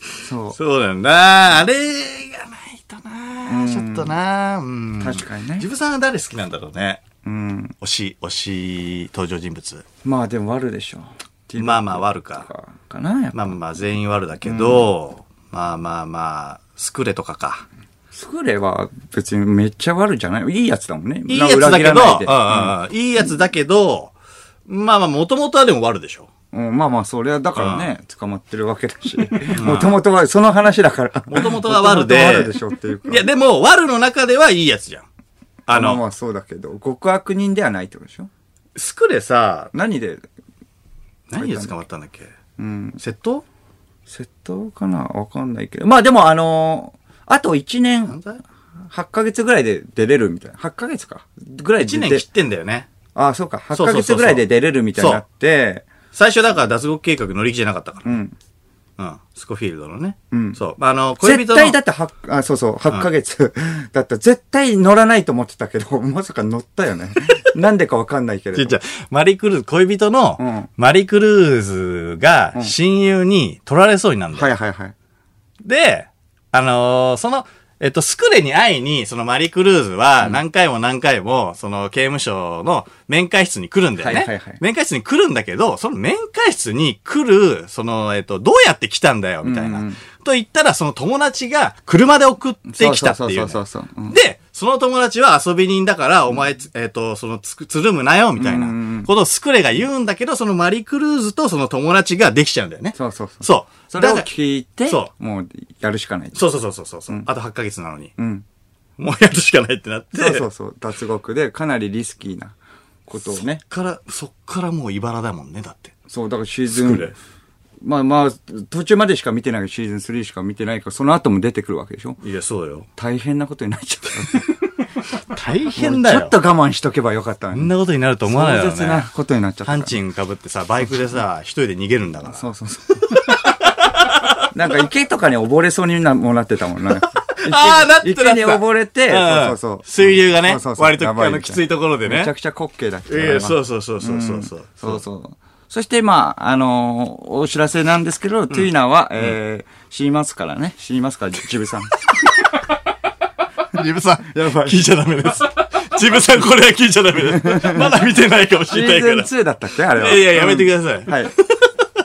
そそうなんだ。あれがないとうなんちょっとなうんう。確かにねジ。ブさんは誰好きなんだろうね。うん。推し、推し登場人物。まあでも、悪でしょ。まあまあ、ワルあか。かな、やっぱ。まあまあまあ、全員ワルだけど、まあまあまあ、スクレとかか。スクレは別にめっちゃ悪じゃない。いいやつだもんね。いいやつだけ裏切らど、ないでうんうんいいやつだけど、まあまあ、もともとはでもワルでしょ。うん、まあまあ、それはだからね、捕まってるわけだし。もともとは、その話だから。もともとは悪で。元々は悪でしょっていうか。いや、でも、悪の中ではいいやつじゃん。あまあまの、あそうだけど、極悪人ではないってことでしょスクレさ、何で、何で捕まったんだっけうん、窃盗窃盗かなわかんないけど。まあでもあのーあと1犯年、罪8ヶ月ぐらいで出れるみたいな。8ヶ月かぐらいで ?1 年出切ってんだよね。ああ、そうか。そ8うそヶうそうそ月うぐらいで出れるみたいになって、最初だから脱獄計画乗り気じゃなかったかうん。ら。うん。スコフィールドのね。うんそう。あの、恋絶人の。対だってはあ、そうそう、8ヶ月 だった。絶対乗らないと思ってたけど、 まさか乗った よね。なんでかわかんないけれちど。っちゃいマリークルーズ、恋人うのん、マリークルーズが親友に取られそうになるんだよ。はいはいはい。で、あのーその、えっと、スクレに会いに、そのマリークルーズは何回も何回も、その刑務所の面会室に来るんだよね。はいはいはい面会室に来るんだけど、その面会室に来る、その、えっと、どうやって来たんだよ、みたいな。うんうんと言ったら、その友達が車で送ってきたっていうそのうよそうそうそう。うんで、その友達は遊び人だから、お前、えっ、と、そのつく、つるむなよ、みたいうんうんうなんことをスクレが言うんだけど、そのマリークルーズとその友達ができちゃうんだよね。そうそうそう。そう。それをだから聞いてそ、もうやるしかない。そうそうそうそうそう。うあと8ヶ月なのに。うん。もうやるしかないってなって。そうそうそう。脱獄でかなりリスキーなことをね。から、そっからもう茨だもんね、だって。そう、だからシーズン、まあまあ、途中までしか見てないけど、シーズン3しか見てないから、その後も出てくるわけでしょいや、そうよ。大変なことになっちゃ大う。変だちょよっ。と我慢しとけばよかったのあにんなことになると思わないよ壮絶なね。ことになっちゃったかハら。ンチング被ってさ、バイクでさ、一人で逃げるんだから。そうそうそう。なんか池とかに溺れそうになもらってたもんな。 あーなってた池に溺れて、うんそうそうそう。水流がねそうそうそう割とやばあのきついところでねめちゃくちゃ滑稽だったいから。や、そうそうそうそうそうそう。そうそう。そして、まあ、あのーお知らせなんですけど、トゥイナは、えー死にますからね。死にますから、ジ ブさん。ジブさん、やばい。聞いちゃダメです。ジブさん、これは聞いちゃダメ です。まだ見てないかもしシれないかーら。ズン2だったっけあれは。いやいや、やめてください。うんはい。